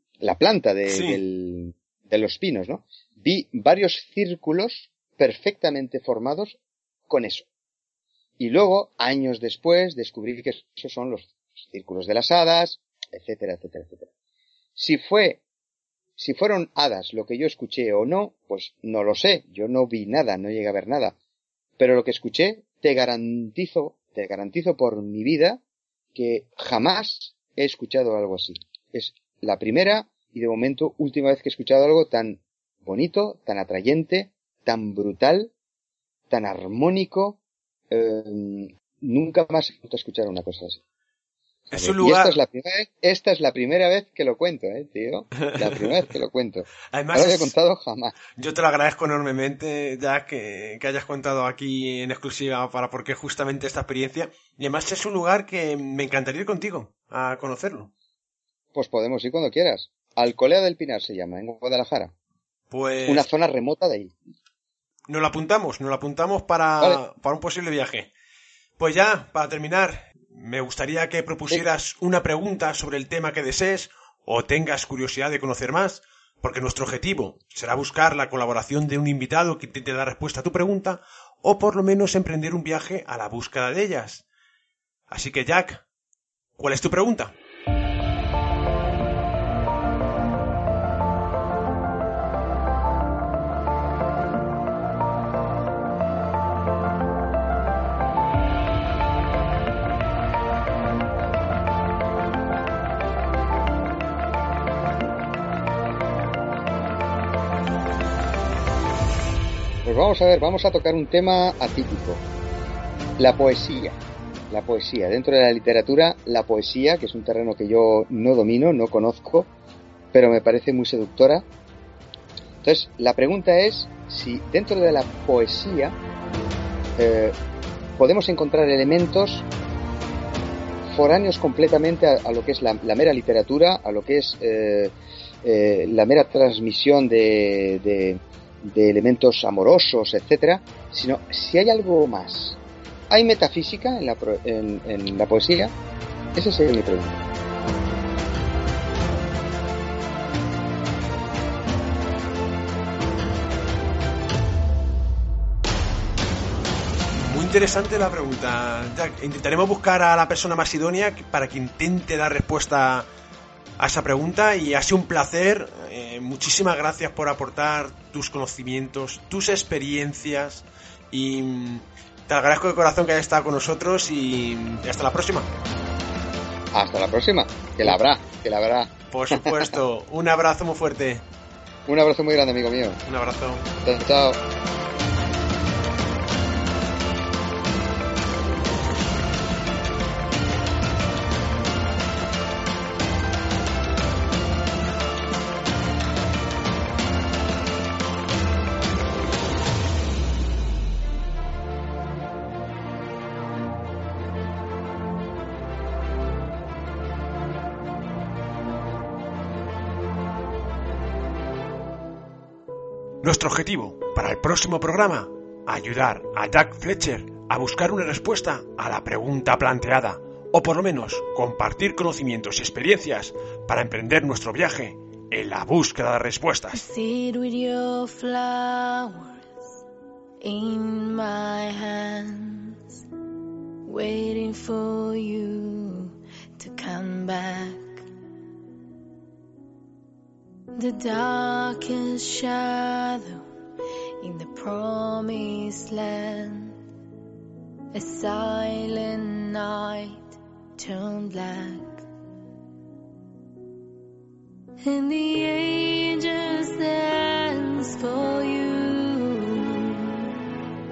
la planta de, del, de los pinos, ¿no? Vi varios círculos perfectamente formados con eso. Y luego, años después, descubrí que esos son los círculos de las hadas, etcétera, etcétera, etcétera. Si fue si fueron hadas lo que yo escuché o no, pues no lo sé, yo no vi nada, no llegué a ver nada. Pero lo que escuché, te garantizo, te garantizo por mi vida, que jamás he escuchado algo así. Es la primera y de momento última vez que he escuchado algo tan bonito, tan atrayente, tan brutal, tan armónico. Eh, nunca más he escuchado una cosa así. Es un lugar... esta, es la primera vez, esta es la primera vez que lo cuento, eh, tío. La primera vez que lo cuento. Además, no lo había contado jamás. Yo te lo agradezco enormemente, ya que, que hayas contado aquí en exclusiva para porque justamente esta experiencia. Y además es un lugar que me encantaría ir contigo a conocerlo. Pues podemos ir cuando quieras. Alcolea del Pinar se llama, en Guadalajara. Pues... Una zona remota de ahí. Nos lo apuntamos, nos lo apuntamos para, vale. para un posible viaje. Pues ya, para terminar, me gustaría que propusieras una pregunta sobre el tema que desees o tengas curiosidad de conocer más, porque nuestro objetivo será buscar la colaboración de un invitado que intente dar respuesta a tu pregunta o por lo menos emprender un viaje a la búsqueda de ellas. Así que Jack, ¿cuál es tu pregunta? Vamos a ver, vamos a tocar un tema atípico. La poesía. La poesía. Dentro de la literatura, la poesía, que es un terreno que yo no domino, no conozco, pero me parece muy seductora. Entonces, la pregunta es si dentro de la poesía eh, podemos encontrar elementos foráneos completamente a, lo que es la, mera literatura, a lo que es eh, eh, la mera transmisión de, de elementos amorosos, etcétera, sino si hay algo más. ¿Hay metafísica en la, en, la poesía? Esa sería mi pregunta. Muy interesante la pregunta. Intentaremos buscar a la persona más idónea para que intente dar respuesta a esa pregunta y ha sido un placer. Eh, muchísimas gracias por aportar tus conocimientos, tus experiencias y mm, te agradezco de corazón que hayas estado con nosotros y, y hasta la próxima. Hasta la próxima, que la habrá, que la habrá. Por supuesto, un abrazo muy fuerte. Un abrazo muy grande, amigo mío. Un abrazo. Chao. Para el próximo programa, ayudar a Jack Fletcher a buscar una respuesta a la pregunta planteada, o por lo menos compartir conocimientos y experiencias para emprender nuestro viaje en la búsqueda de respuestas. in. The darkest in the promised land, a silent night turned black, and the angels dance for you.